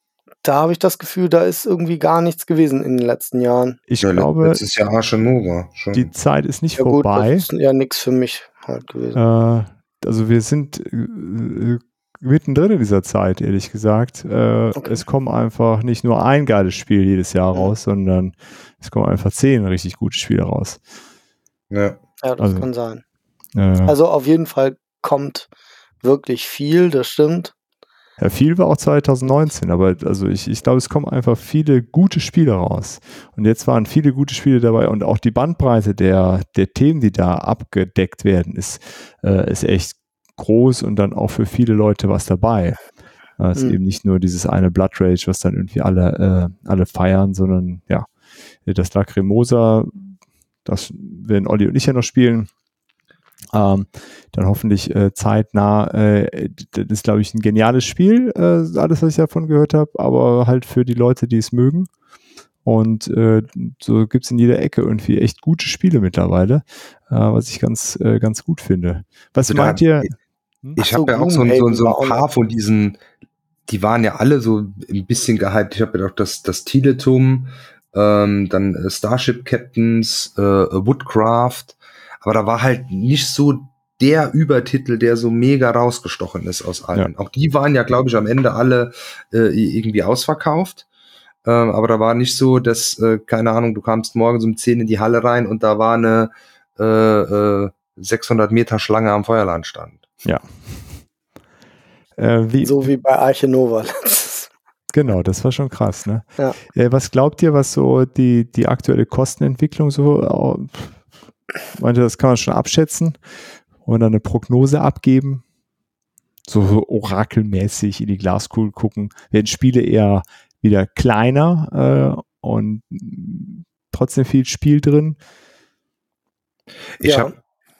da habe ich das Gefühl, da ist irgendwie gar nichts gewesen in den letzten Jahren. Ich Ja, glaube, letztes Jahr Arche Nova schon. die Zeit ist nicht Ja gut, vorbei. das ist ja nichts für mich halt gewesen. Äh, also wir sind äh, äh, mittendrin in dieser Zeit, ehrlich gesagt. Äh, Okay. Es kommen einfach nicht nur ein geiles Spiel jedes Jahr raus, sondern es kommen einfach zehn richtig gute Spiele raus. Ja. Ja, das also- kann sein. Äh, Also auf jeden Fall kommt wirklich viel, das stimmt. ja, viel war auch 2019, aber also ich, ich glaube, es kommen einfach viele gute Spiele raus. Und jetzt waren viele gute Spiele dabei und auch die Bandbreite der, der Themen, die da abgedeckt werden, ist, äh, ist echt groß und dann auch für viele Leute was dabei. Äh, Es ist Mhm. eben nicht nur dieses eine Blood Rage, was dann irgendwie alle, äh, alle feiern, sondern ja, das Lacrimosa, das werden Olli und ich ja noch spielen. Ähm, dann hoffentlich äh, zeitnah. Äh, das ist, glaube ich, ein geniales Spiel, äh, alles, was ich davon gehört habe, aber halt für die Leute, die es mögen. Und äh, so gibt's in jeder Ecke irgendwie echt gute Spiele mittlerweile, äh, was ich ganz, äh, ganz gut finde. Was Also da- meint ihr? Ich Ach so, habe ja auch so, ein- so, ein- so ein paar von diesen, die waren ja alle so ein bisschen gehypt. Ich habe ja auch das, das Tiletum, ähm, dann äh, Starship Captains, äh, Woodcraft, aber da war halt nicht so der Übertitel, der so mega rausgestochen ist aus allen. Auch die waren ja, glaube ich, am Ende alle äh, irgendwie ausverkauft. Ähm, aber da war nicht so, dass, äh, keine Ahnung, du kamst morgens um 10 in die Halle rein und da war eine äh, äh, 600 Meter Schlange am Feuerland stand. Äh, wie, So wie bei Arche Nova. Genau, das war schon krass, ne? Ja. Äh, was glaubt ihr, was so die, die aktuelle Kostenentwicklung so, meinte, das kann man schon abschätzen und dann eine Prognose abgeben? So orakelmäßig in die Glaskugel gucken. Werden Spiele eher wieder kleiner äh, und trotzdem viel Spiel drin? Ich Ja. habe